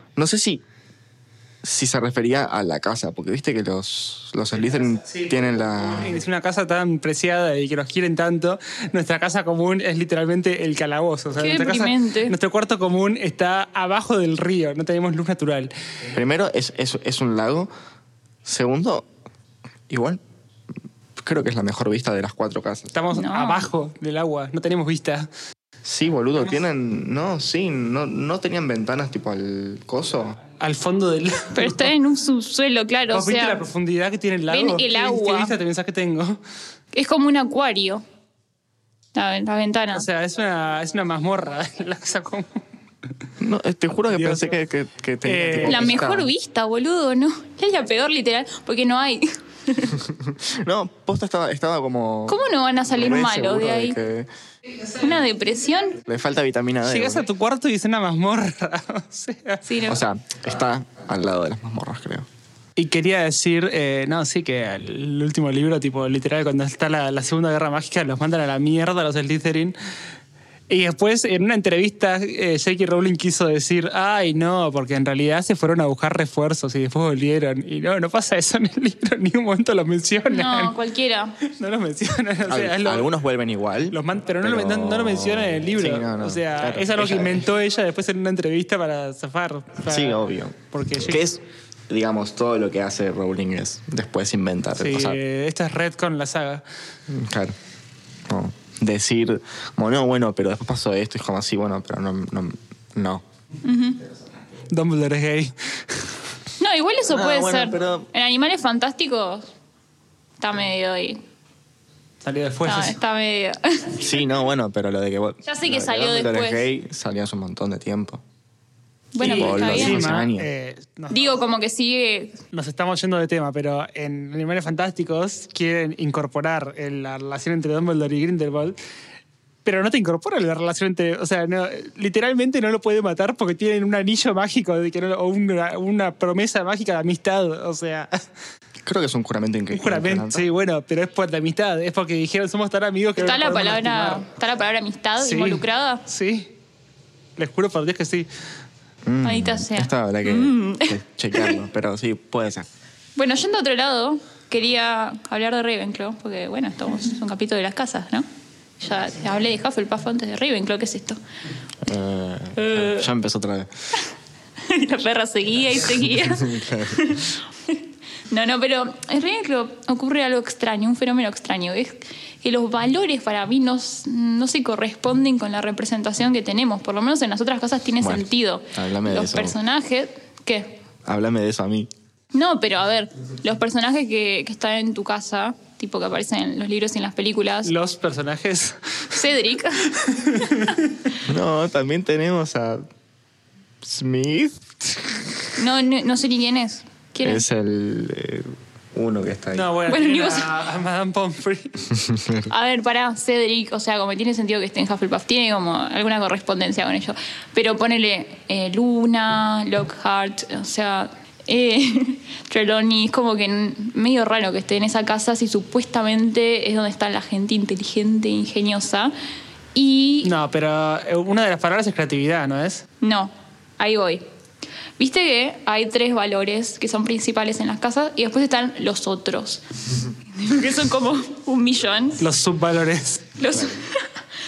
no sé si, si se refería a la casa, porque viste que los, los Slytherin tienen la... Es una casa tan preciada y que nos quieren tanto. Nuestra casa común es literalmente el calabozo. O sea, Qué nuestra casa- deprimente. nuestro cuarto común está abajo del río, no tenemos luz natural. Primero, es, es, es un lago. Segundo, igual, creo que es la mejor vista de las cuatro casas. Estamos No. abajo del agua, no tenemos vista. Sí, boludo, tienen... No, sí, no, no tenían ventanas tipo al coso. Al fondo del lago. Pero está en un subsuelo, claro. O ¿Vos viste sea, la profundidad que tiene el ven lago? el ¿Qué- qué agua. vista te pensás que tengo? es como un acuario. La, la ventana. O sea, es una, es una mazmorra la casa común. No, eh, te juro que Dios. pensé que, que, que tenía, Eh, tipo, La vista. mejor vista, boludo, ¿no? Es la peor, literal, porque no hay. No, posta estaba, estaba como... ¿Cómo no van a salir re malos seguro de ahí? que ¿Una depresión? le falta vitamina D. Llegas boludo. a tu cuarto y es una mazmorra. O sea. Sí, no. O sea, está al lado de las mazmorras, creo. Y quería decir, eh, no, sí, que el último libro, tipo, literal, cuando está la, la Segunda Guerra Mágica, los mandan a la mierda a los Slytherin. Y después, en una entrevista, eh, J.K. Rowling quiso decir, ay, no, porque en realidad se fueron a buscar refuerzos y después volvieron. Y no, no pasa eso en el libro, en ningún momento lo mencionan. no, No, cualquiera. lo mencionan. O sea, Al- es lo- Algunos vuelven igual. Los man- pero, no, lo, men- no lo menciona en el libro. Sí, no, no, o sea, claro, es algo que ella- inventó ella después en una entrevista para zafar. O sea, Sí, obvio. Porque que es, digamos, todo lo que hace Rowling es después inventar. Sí, o sea, esta es red con la saga. claro. No, decir, como, no, bueno, pero después pasó esto y es como así, bueno, pero no. no, no. Dumbledore es gay. No, igual eso No, puede bueno, ser. pero- En Animales Fantásticos está medio ahí. Salió después. Está, está medio. Sí, no, bueno, pero lo de que. vos- Ya sé lo que de salió Dumbledore es después. gay salió hace un montón de tiempo. bueno, Sí, pero está lo bien. hicimos. hace años. eh, no, Digo, como que sigue. nos estamos yendo de tema, pero en Animales Fantásticos quieren incorporar el- la relación entre Dumbledore y Grindelwald. Pero no te incorporan la relación entre. O sea, no, literalmente no lo puede matar porque tienen un anillo mágico de que no lo- o una, una promesa mágica de amistad. O sea, Creo que es un juramento un increíble. juramento. Sí, bueno, pero es por la amistad. Es porque dijeron somos tan amigos que. no Está nos la podemos palabra. lastimar". Está la palabra amistad Sí. involucrada. Sí. Les juro por Dios que sí. Maldita sea. Mm, Esta habrá que, Mm. que chequearlo, pero sí, puede ser. Bueno, yendo a otro lado, quería hablar de Ravenclaw, porque bueno, estamos es un capítulo de las casas, ¿no? Ya hablé de Hufflepuff antes de Ravenclaw, ¿qué es esto? Eh, Eh. Ya empezó otra vez. La perra seguía y seguía. No, no, pero en Ravenclaw ocurre algo extraño, un fenómeno extraño. Es que los valores para mí no, s- no se corresponden con la representación que tenemos. Por lo menos en las otras casas tiene Bueno, sentido. háblame de los eso. personajes. ¿Qué? Háblame de eso a mí. No, pero a ver, los personajes que, que están en tu casa, tipo que aparecen en los libros y en las películas. Los personajes. Cedric. No, también tenemos a Smith. No, no, no sé ni quién es. ¿Quién es? Es el eh, uno que está ahí. No, bueno, Bueno, tiene ni vos- a, a Madame Pomfrey. A ver, pará, Cedric, o sea, como tiene sentido que esté en Hufflepuff, tiene como alguna correspondencia con ello. Pero ponele eh, Luna, Lockhart, o sea, eh, Trelawney, es como que n- medio raro que esté en esa casa si supuestamente es donde está la gente inteligente, ingeniosa. Y No, pero eh, una de las palabras es creatividad, ¿no es? no, ahí voy. Viste que hay tres valores que son principales en las casas y después están los otros, que son como un millón. Los subvalores. Los,